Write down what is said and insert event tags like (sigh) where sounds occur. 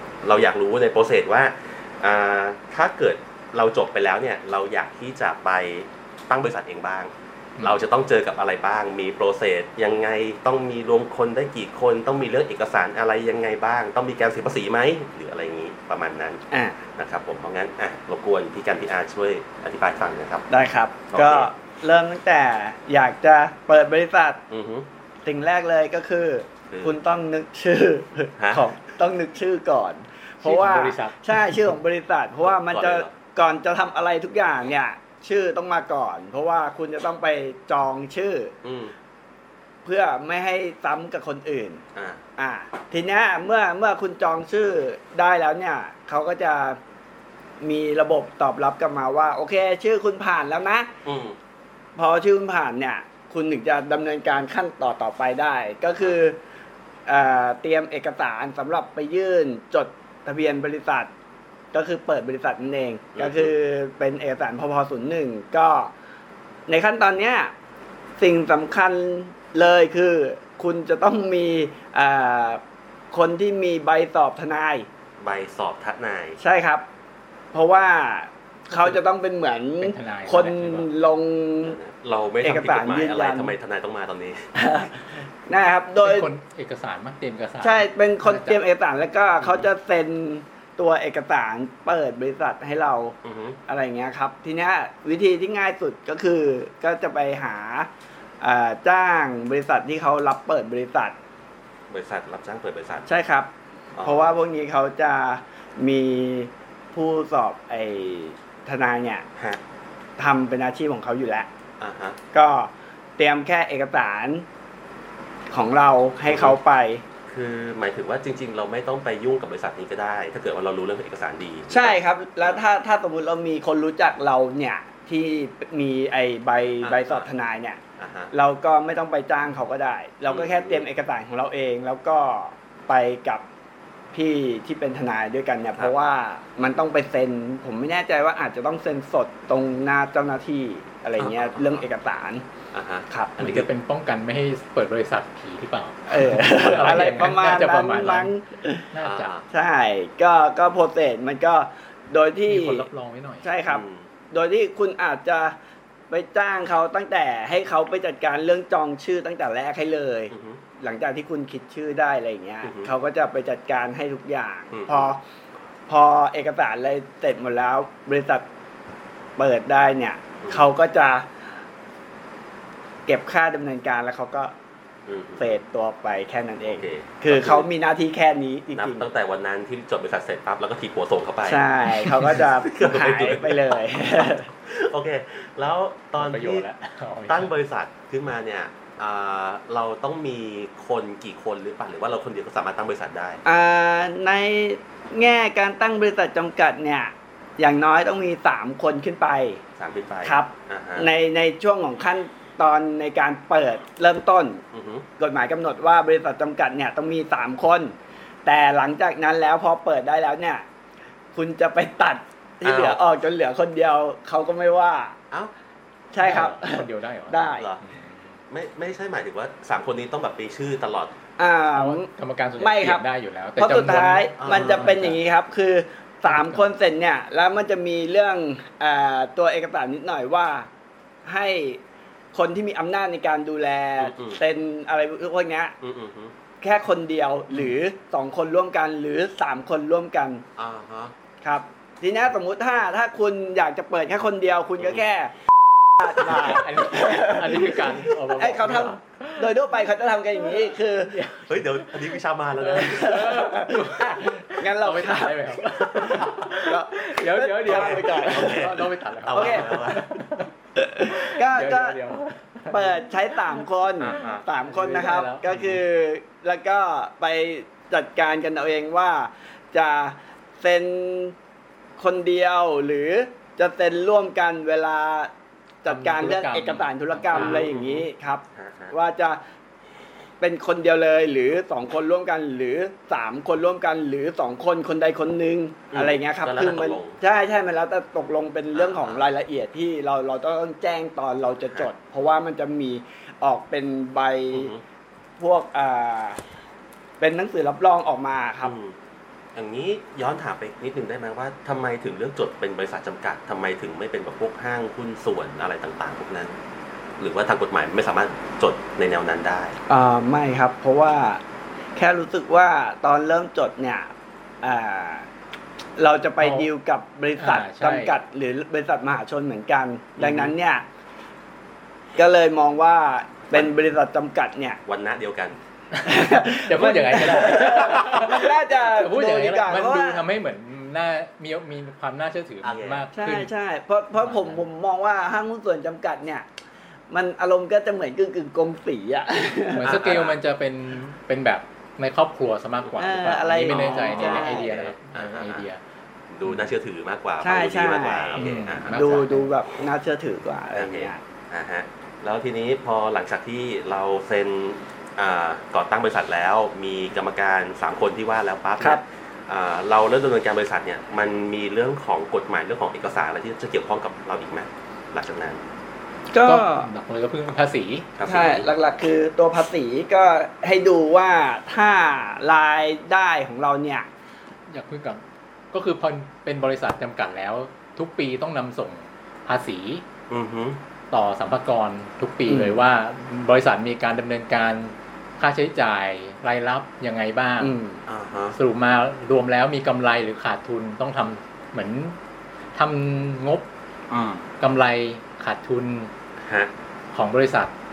เราอยากรู้ในโปรเซสว่าอ่า ถ้าเกิดเราจบไปแล้วเนี่ยเราอยากที่จะไปตั้งบริษัทเองบ้าง เราจะต้องเจอกับอะไรบ้าง มีโปรเซสยังไงต้องมีรวมคนได้กี่คน ต้องมีเรื่องเอกสารอะไรยังไงบ้าง ต้องมีการเสียภาษีไหมหรืออะไรอย่างนี้ประมาณนั้น อ่า นะครับผมเพราะงั้นอ่ะรบกวนพี่การพี่อาร์ช่วยอธิบายฟังนะครับ ได้ครับ โอเค ก็เริ่มตั้งแต่อยากจะเปิดบริษัท อือฮึ สิ่งแรกเลยก็คือ คือ คุณต้องนึกชื่อ ฮะ ของต้องนึกชื่อก่อน เพราะว่า ชื่อของบริษัท ใช่ชื่อของบริษัท เพราะว่ามันจะ ก่อนเลยเหรอ ก่อนจะทำอะไรทุกอย่างเนี่ย ชื่อต้องมาก่อน เพราะว่าคุณจะต้องไปจองชื่อ อืม เพื่อไม่ให้ซ้ำกับคนอื่น อ่า อ่าทีเนี้ยเมื่อเมื่อคุณจองชื่อได้แล้วเนี่ยเขาก็จะมีระบบตอบรับกลับมาว่า โอเค ชื่อคุณผ่านแล้วนะ อืม พอชื่อคุณผ่านเนี่ย คุณถึงจะดำเนินการขั้นต่อต่อไปได้ ก็คือเอ่อเตรียมเอกสารสำหรับไปยื่นจดทะเบียนบริษัท ก็คือเปิดบริษัทนั่นเอง อืม ก็คือเป็นเอกสารพพศูนย์หนึ่งก็ในขั้นตอนเนี้ยสิ่งสำคัญเลยคือ คุณจะต้องมีเอ่อคนที่มีใบสอบทนาย ใบสอบทนาย ใช่ครับ เพราะว่าเขาจะต้องเป็นเหมือน เป็นทนาย คน ใช่ไหม ลง เราไม่ทำผิดกฎหมาย เอกสารยืน อะไร ยัน ทำไมทนายต้องมาตอนนี้ นะครับ โดย เป็นคนเอกสารมั้ยเตรียมเอกสาร ใช่ เป็นคนเตรียมเอกสารแล้วก็เขาจะเซ็นตัวเอกสารเปิดบริษัทให้เรา อือฮึ อะไรอย่างเงี้ยครับ ทีเนี้ยวิธีที่ง่ายสุดก็คือก็จะไปหาเอ่อจ้างบริษัทที่เขารับเปิดบริษัท บริษัทรับจ้างเปิดบริษัท ใช่ครับ อ๋อ เพราะว่าพวกนี้เขาจะมีผู้สอบไอ้ทนายเนี่ย ฮะ ทำเป็นอาชีพของเขาอยู่แล้ว อ่าฮะ ก็เตรียมแค่เอกสารของเราให้เขาไป คือหมายถึงว่าจริง ๆ เราไม่ต้องไปยุ่งกับบริษัทนี้ก็ได้ ถ้าเกิดว่าเรารู้เรื่องเอกสารดี ใช่ครับ แล้วถ้าถ้าสมมติเรามีคนรู้จักเราเนี่ยที่มีไอใบใบสอบทนายเนี่ย อ่าฮะ เราก็ไม่ต้องไปจ้างเขาก็ได้ เราก็แค่เตรียมเอกสารของเราเอง แล้วก็ไปกับพี่ที่เป็นทนายด้วยกันเนี่คยรับ เพราะว่ามันต้องไปเซ็น ผมไม่แน่ใจว่าอาจจะต้องเซ็นสดตรงหน้าเจ้าหน้าที่อะไรเงี้ยเรื่องเอกสาร อ่าฮะ ครับ อันนี้จะเป็นป้องกันไม่ให้เปิดบริษัทผีหรือเปล่า เอ (laughs) อ อะไรประมาณ น่าจะประมาณนั้น นั้น น่าจะ อ่า ใช่ก็ก็โปรเซสมันก็โดยที่ มีคนรับรองไว้หน่อย ใช่ครับ อืม โดยที่คุณอาจจะไปจ้างเขาตั้งแต่ให้เขาไปจัดการเรื่องจองชื่อตั้งแต่แรกให้เลย อือฮึ หลังจากที่คุณคิดชื่อได้อะไรอย่างเงี้ย อือฮึ เขาก็จะไปจัดการให้ทุกอย่าง อืม พอพอเอกสารอะไรเสร็จหมดแล้ว บริษัทเปิดได้เนี่ยเขาก็จะ เก็บค่าดำเนินการแล้วเขาก็ อืม เฟดตัวไปแค่นั้นเอ โอง เค คือเขามีหน้าที่แค่นี้จ นับ ริง ตั้งแต่วันนั้นที่จดบริษัทเสร็จปั๊บแล้วก็ถีบหัวส่งเข้าไป ๆใช่เขาก็จะ เกือบ หาย ไม่เหลือ ไปเลย โอเค แล้วตอน ประโย ที่ ชน์แล้ว ตั้งบริษัทขึ้นมาเนี่ยอ่าเราต้องมีคนกี่คนหรือเปล่าหรือว่าเราคนเดียวก็สามารถตั้งบริษัทได้ อ่าในแง่การตั้งบริษัทจำกัดเนี่ย อย่างน้อยต้องมี 3 คนขึ้นไป สามขึ้นไป ครับ อ่าฮะ ในในช่วงของขั้นตอนในการเปิดเริ่มต้น อือฮึ กฎหมายกำหนดว่าบริษัทจำกัดเนี่ยต้องมี 3 คน แต่หลังจากนั้นแล้วพอเปิดได้แล้วเนี่ย คุณจะไปตัดที่ อ้าว เหลือออกจนเหลือคนเดียวเขาก็ไม่ว่า เอ้า ใช่ครับ คนเดียวได้เหรอ ได้ เหรอ ไม่ไม่ใช่หมายถึงว่าสามคนนี้ต้องแบบมีชื่อตลอด อ่า เอากรรมการส่วนใหญ่ ไม่ครับ เปลี่ยนได้อยู่แล้ว เพราะ จำนวน สุดท้าย อ่ามั มันจะเป็นอย่างนี้ครับ คือสามคนเสร็จเนี่ยแล้วมันจะมีเรื่องเออตัวเอกสารนิดหน่อยว่าให้คนที่มีอำนาจในการดูแล อืม เซ็นอะไรพวกเนี้ย อืมอืมอืม แค่คนเดียวหรือสองคนร่วมกันหรือสามคนร่วมกัน อ่าฮะ ครับ ทีเนี้ยสมมุติถ้าถ้าคุณอยากจะเปิดแค่คนเดียว คุณก็ อืม แค่ าดมา อันนี้อันนี้คือการออกมาบอก ไอ้เขาทำโดยทั่วไปเขาจะทำกันอย่างนี้คือ เฮ้ยเดี๋ยวอันนี้วิชามารแล้วนะ งั้นเรา เราไปตัดได้ไหมครับ ก็ เดี๋ยวเดี๋ยวเดี๋ยว เอาไปก่อน โอเคเราไปตัดแล้วครั เอาวะบโอเค เอาวะ ก็ เดี๋ยว ก็ เดี๋ยว เปิดใช้สามคน อ่าอ่า สามคนนะครับ ไม่ได้แล้ว ก็คือแล้วก็ไปจัดการกันเอาเองว่าจะเซ็นคนเดียวหรือจะเซ็นร่วมกันเวลาจัดการเรื่องเอกสารธุรกรรมอะไรอย่างนี้ครับ ฮะฮะ ว่าจะเป็นคนเดียวเลยหรือสองคนร่วมกันหรือสามคนร่วมกันหรือสองคนคนใดคนหนึ่งอะไรเงี้ยครับ แล้ว คื แต่ อมัตกนลง ใช่ใช่มันแล้วแต่ตกลงเป็นเรื่องของรายละเอียดที่เราเราต้องแจ้งตอนเราจะจด เพราะว่ามันจะมีออกเป็นใบ อือฮึ พวกอ่าเป็นหนังสือรับรองออกมาครับ อืมอย่างนี้ย้อนถามไปนิดนึงได้ไหมว่าทำไมถึงเลือกจดเป็นบริษัทจำกัดทำไมถึงไม่เป็นแบบพวกห้างหุ้นส่วนอะไรต่างๆพวกนั้น หรือว่าทางกฎหมายไม่สามารถจดในแนวนั้นได้ อ่าไม่ครับ เพราะว่าแค่รู้สึกว่าตอนเริ่มจดเนี่ยอ่าเราจะไป เอา ดีลกับบริษัท อ่าใช่ จำกัด หรือบริษัทมหาชนเหมือนกัน ดังนั้นเนี่ย ก็เลยมองว่าเป็นบริษัทจำกัดเนี่ย วันณะเดียวกัน เดี๋ยวพูดอย่างไรก็ได้ มันน่าจะ แต่พูดอย่างไร ดี ก็ ก ได้ ว่า มัน เพราะ ดู ว่า ทำให้เหมือนหน้ามีมีความน่าเชื่อถือมาก ใช่ ขึ้น ใช่เพราะเพราะผม ประมาณนั้น ผมมองว่าห้างหุ้นส่วนจำกัดเนี่ย มันอารมณ์ก็จะเหมือนกึ่งกึ่งๆกลมสีอะ เหมือนสเกลมันจะเป็นเป็นแบบในครอบครัวซะมากกว่า เออ หรือเปล่า อะไร นนี้ไม่แน่ใจในใน ใช่ ไอเดียนะครับ อ่า ในไอเดีย ดูน่าเชื่อถือมากกว่า ใช่ ดูดี ใช่ มากกว่าโอเคอ่ะ อืม ดูดูแบบน่าเชื่อถือกว่าอะไรอย่างเงี้ย อ่ะฮะแล้วทีนี้พอหลังจากที่เราเซ็นอ่าก่อตั้งบริษัทแล้ว มีกรรมการ 3 คนที่ว่าแล้วปั๊บ ครั เนี่ย บ อ่าเราเริ่มดำเนินการบริษัทเนี่ยมันมีเรื่องของกฎหมายเรื่องของเอกสารอะไรที่จะเกี่ยวข้องกับเราอีกไหมหลังจากนั้น ก็ ก็หลักเลยก็เพิ่งภาษี ครับผม ใช่ หลักๆ คือตัวภาษีก็ให้ดูว่าถ้ารายได้ของเราเนี่ย อยากพูดกับก็คือพอเป็นบริษัทจำกัดแล้ว ทุกปีต้องนำส่งภาษี อือฮึ ต่อสัมภากรทุกปี อืม เลยว่า บริษัทมีการดำเนินการค่าใช้จ่ายรายรับยังไงบ้าง อ่าฮะ สรุปมารวมแล้วมีกำไรหรือขาดทุนต้องทำเหมือนทำงบกำไรขาดทุน ฮะ ของบริษัท